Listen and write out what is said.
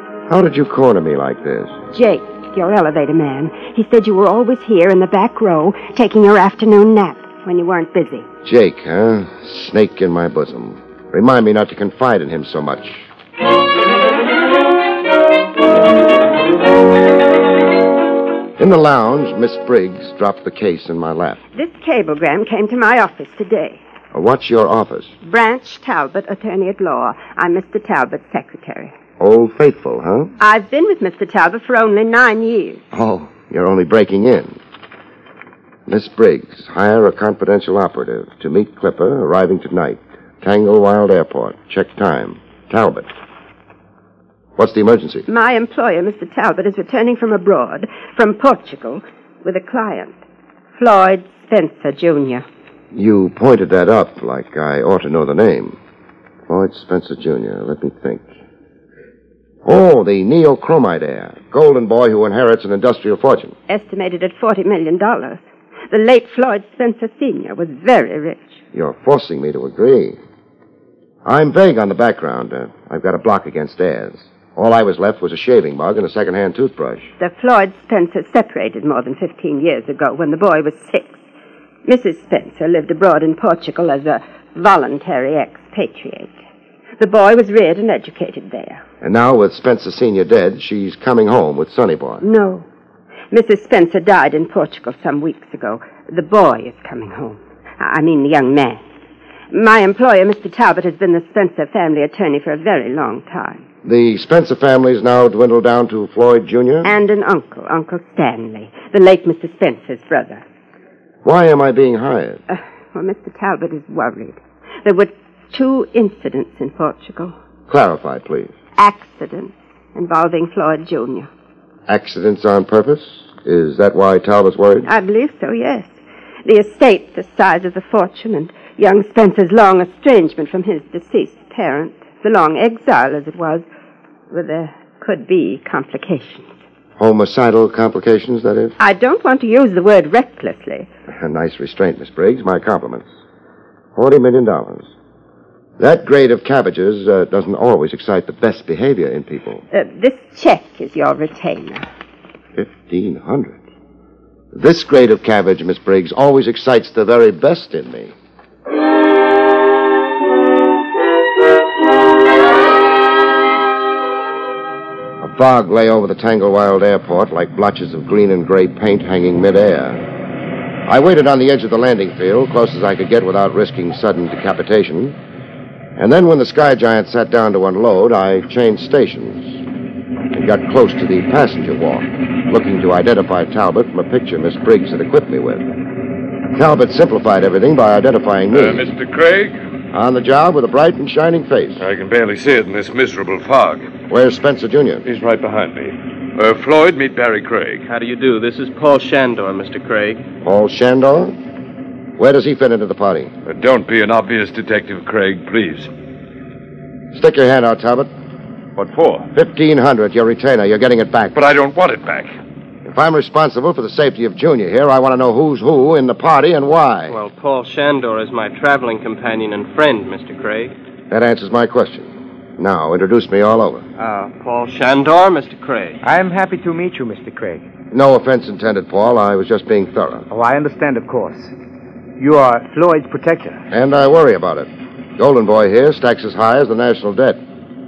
How did you corner me like this? Jake, your elevator man, he said you were always here in the back row taking your afternoon nap when you weren't busy. Jake, huh? Snake in my bosom. Remind me not to confide in him so much. In the lounge, Miss Briggs dropped the case in my lap. This cablegram came to my office today. Uh, What's your office? Branch Talbot, attorney at law. I'm Mr. Talbot's secretary. Old Faithful, huh? I've been with Mr. Talbot for only nine years. Oh, you're only breaking in. Miss Briggs, hire a confidential operative to meet Clipper arriving tonight. Tanglewild Airport. Check time. Talbot. What's the emergency? My employer, Mr. Talbot, is returning from abroad, from Portugal, with a client, Floyd Spencer, Jr. You pointed that up like I ought to know the name. Floyd Spencer, Jr. Let me think. Oh, the neochromite heir. Golden boy who inherits an industrial fortune. Estimated at $40 million. The late Floyd Spencer, Sr. was very rich. You're forcing me to agree. I'm vague on the background. Uh, I've got a block against heirs. All I was left was a shaving mug and a second-hand toothbrush. The Floyd Spencer separated more than 15 years ago when the boy was six. Mrs. Spencer lived abroad in Portugal as a voluntary expatriate. The boy was reared and educated there. And now, with Spencer Sr. dead, she's coming home with Sonny Boy. No. Mrs. Spencer died in Portugal some weeks ago. The boy is coming home. I mean, the young man. My employer, Mr. Talbot, has been the Spencer family attorney for a very long time. The Spencer family's now dwindled down to Floyd Jr.? And an uncle, Uncle Stanley, the late Mr. Spencer's brother. Why am I being hired? Uh, well, Mr. Talbot is worried. There were two incidents in Portugal. Clarify, please. Accidents involving Floyd Jr. Accidents on purpose? Is that why Talbot's worried? I believe so, yes. The estate the size of the fortune and young Spencer's long estrangement from his deceased parent, the long exile as it was, where there could be complications. Homicidal complications, that is? I don't want to use the word recklessly. A nice restraint, Miss Briggs. My compliments. Forty million dollars. That grade of cabbages uh, doesn't always excite the best behavior in people. Uh, this check is your retainer. Fifteen hundred. This grade of cabbage, Miss Briggs, always excites the very best in me. A fog lay over the Tanglewild airport like blotches of green and gray paint hanging midair. I waited on the edge of the landing field, close as I could get without risking sudden decapitation. And then when the Sky Giant sat down to unload, I changed stations and got close to the passenger walk, looking to identify Talbot from a picture Miss Briggs had equipped me with. Talbot simplified everything by identifying me. Uh, Mr. Craig? On the job with a bright and shining face. I can barely see it in this miserable fog. Where's Spencer Jr.? He's right behind me. Uh, Floyd, meet Barrie Craig. How do you do? This is Paul Shandor, Mr. Craig. Paul Shandor? Where does he fit into the party? Uh, don't be an obvious detective, Craig, please. Stick your hand out, Talbot. What for? Fifteen hundred, your retainer. You're getting it back. But I don't want it back. If I'm responsible for the safety of Junior here, I want to know who's who in the party and why. Well, Paul Shandor is my traveling companion and friend, Mr. Craig. That answers my question. Now, introduce me all over. Ah, Paul Shandor, Mr. Craig. I'm happy to meet you, Mr. Craig. No offense intended, Paul. I was just being thorough. Oh, I understand, of course. You are Floyd's protector. And I worry about it. Golden Boy here stacks as high as the national debt.